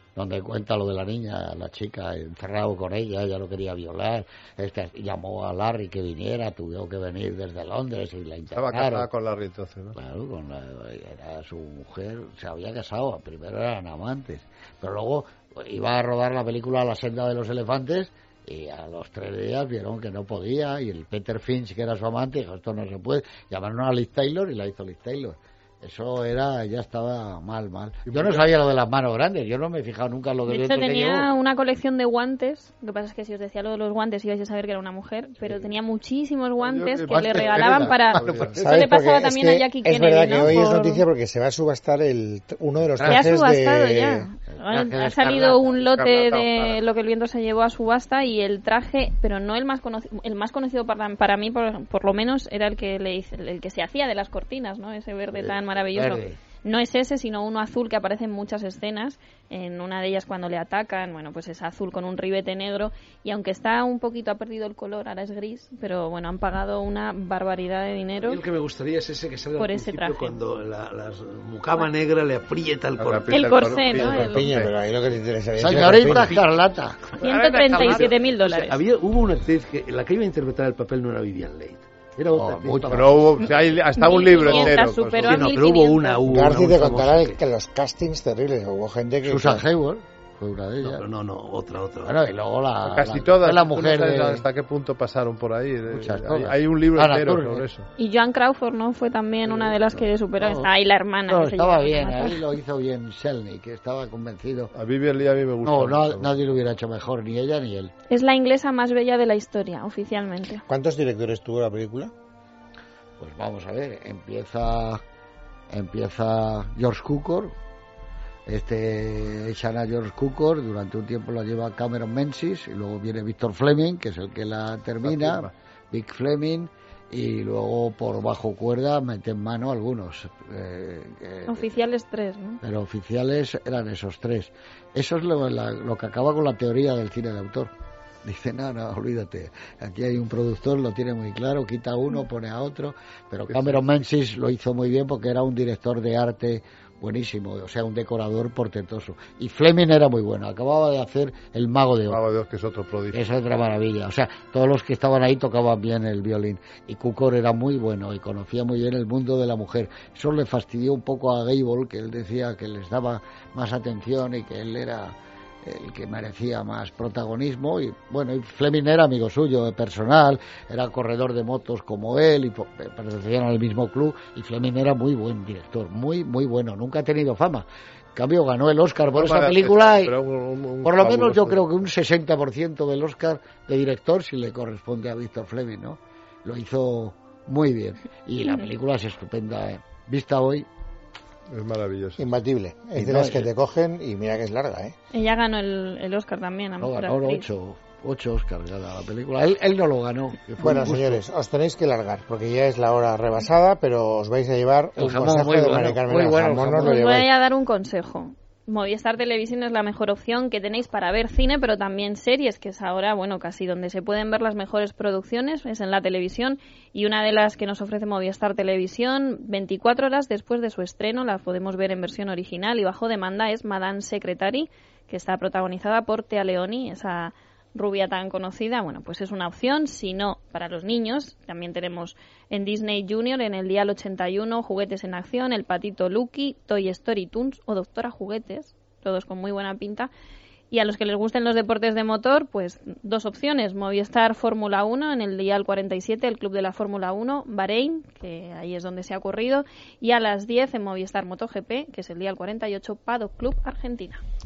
donde cuenta lo de la niña, la chica encerrado con ella, ella lo quería violar, este, llamó a Larry que viniera, tuvo que venir desde Londres y la Estaba internaron. casada con Larry entonces, ¿no? Claro, con la- era su mujer, se había casado, primero eran amantes, pero luego iba a rodar la película La senda de los elefantes y a los tres días vieron que no podía y el Peter Finch, que era su amante, dijo, esto no se puede, llamaron a Liz Taylor y la hizo Liz Taylor. Eso era, ya estaba mal, mal. Yo no sabía lo de las manos grandes, yo no me he fijado nunca en lo De de hecho, dentro que tenía llevó. una colección de guantes. Lo que pasa es que si os decía lo de los guantes ibais a saber que era una mujer, pero tenía muchísimos guantes Yo- que más le que pena. regalaban para... Bueno, pues, Eso ¿Sabes? le pasaba Porque es también que a Jackie Es Kennedy, verdad que ¿no? hoy es Por- noticia porque se va a subastar el, uno de los Se ha trajes subastado de... ya. traje de Ha salido Escarlata, un lote Escarlata, de para. lo que el viento se llevó a subasta y el traje, pero no el más conocido, el más conocido para, para mí, por, por lo menos, era el que le hice- el que se hacía de las cortinas, ¿no? Ese verde Eh, tan maravilloso. verde. No es ese, sino uno azul que aparece en muchas escenas. En una de ellas cuando le atacan, bueno, pues es azul con un ribete negro y aunque está un poquito ha perdido el color, ahora es gris, pero bueno, han pagado una barbaridad de A dinero. mí El que me gustaría es ese que sale Por al ese principio traje. cuando la, la mucama negra le aprieta el La corte. aprieta El corsé, corpiño, ¿no? el El- corpiño, Piña, pero- pero ahí lo que te interesaría es Señorita la cortina. Escarlata. 137.000 O sea, dólares. había, hubo una actriz que la que iba a interpretar el papel no era Vivian Leigh. Era otra Oh, actriz. puta Pero hubo, o sea, hay hasta un libro 1500 entero. pues, con superó sus- Sí, no, pero hubo una, hubo una, Garci muy te famosa contará el- que- que los castings terribles. Hubo gente que... Susan Hayward fue una de No, ellas. pero no, no, otra, otra. Bueno, y luego la... Casi la- todas. Ah, La tú no mujer sabes de... hasta qué punto pasaron por ahí. de- Muchas hay- todas. hay, un libro Ana entero Turner. sobre eso. Y Joan Crawford, ¿no? Fue también una de las que superó. no. Está ahí la hermana. No, que se estaba lleva bien, ¿eh? a matar. ahí lo hizo bien Selnik, que estaba convencido. A Vivian Lee a mí me gusta. No, no, mucho. nadie lo hubiera hecho mejor, ni ella ni él. Eh, Es la inglesa más bella de la historia, oficialmente. ¿Cuántos directores tuvo la película? Pues vamos a ver, empieza empieza George Cukor. Este echan a George Cukor, durante un tiempo la lleva Cameron Menzies y luego viene Víctor Fleming, que es el que la termina, firma. Vic Fleming y luego por bajo cuerda meten mano algunos. eh, eh, Oficiales tres, ¿no? pero oficiales eran esos tres. Eso es lo, la- lo que acaba con la teoría del cine de autor. Dice, no, no, olvídate. Aquí hay un productor, lo tiene muy claro, quita a uno, pone a otro. Pero Cameron Menzies lo hizo muy bien porque era un director de arte buenísimo, o sea, un decorador portentoso. Y Fleming era muy bueno, acababa de hacer El Mago de Oz. Mago de Dios, que es otro prodigio. Esa es otra maravilla. O sea, todos los que estaban ahí tocaban bien el violín. Y Cukor era muy bueno y conocía muy bien el mundo de la mujer. Eso le fastidió un poco a Gable, que él decía que les daba más atención y que él era el que merecía más protagonismo. Y bueno, y Fleming era amigo suyo, eh, personal, era corredor de motos como él y po- eh, pertenecían al mismo club. Y Fleming era muy buen director, muy, muy bueno. Nunca ha tenido fama. En cambio, ganó el Oscar por Fama esa de película. artista, pero y- un- un- un por lo menos fabuloso. yo creo que un 60% del Oscar de director si le corresponde a Víctor Fleming, ¿no? Lo hizo muy bien. Y la película es estupenda, ¿eh? Vista hoy, Es maravilloso. Imbatible. Es Y de no, las que eh, te cogen y mira que es larga, ¿eh? Ella ganó el, el Oscar también, a no, mejor ganó actriz. ocho, ocho Oscars ya la película. Él, él no lo ganó. que fue Bueno, un gusto. señores, os tenéis que largar porque ya es la hora rebasada, pero os vais a llevar El un jamón, consejo muy de bueno, María Carmen. muy El bueno el jamón jamón. os lo Os voy lleváis. a dar un consejo. Movistar Televisión es la mejor opción que tenéis para ver cine, pero también series, que es ahora, bueno, casi donde se pueden ver las mejores producciones, es en la televisión. Y una de las que nos ofrece Movistar Televisión, 24 horas después de su estreno, la podemos ver en versión original y bajo demanda, es Madame Secretary, que está protagonizada por Tea Leoni, esa rubia tan conocida, bueno, pues es una opción. Si no, para los niños, también tenemos en Disney Junior, en el Dial 81, Juguetes en Acción, El Patito Lucky, Toy Story Toons o Doctora Juguetes, todos con muy buena pinta. Y a los que les gusten los deportes de motor, pues dos opciones. Movistar Fórmula 1 en el Dial 47, el Club de la Fórmula 1, Bahrein, que ahí es donde se ha ocurrido. Y a las 10 en Movistar MotoGP, que es el Dial 48, Paddock Club Argentina.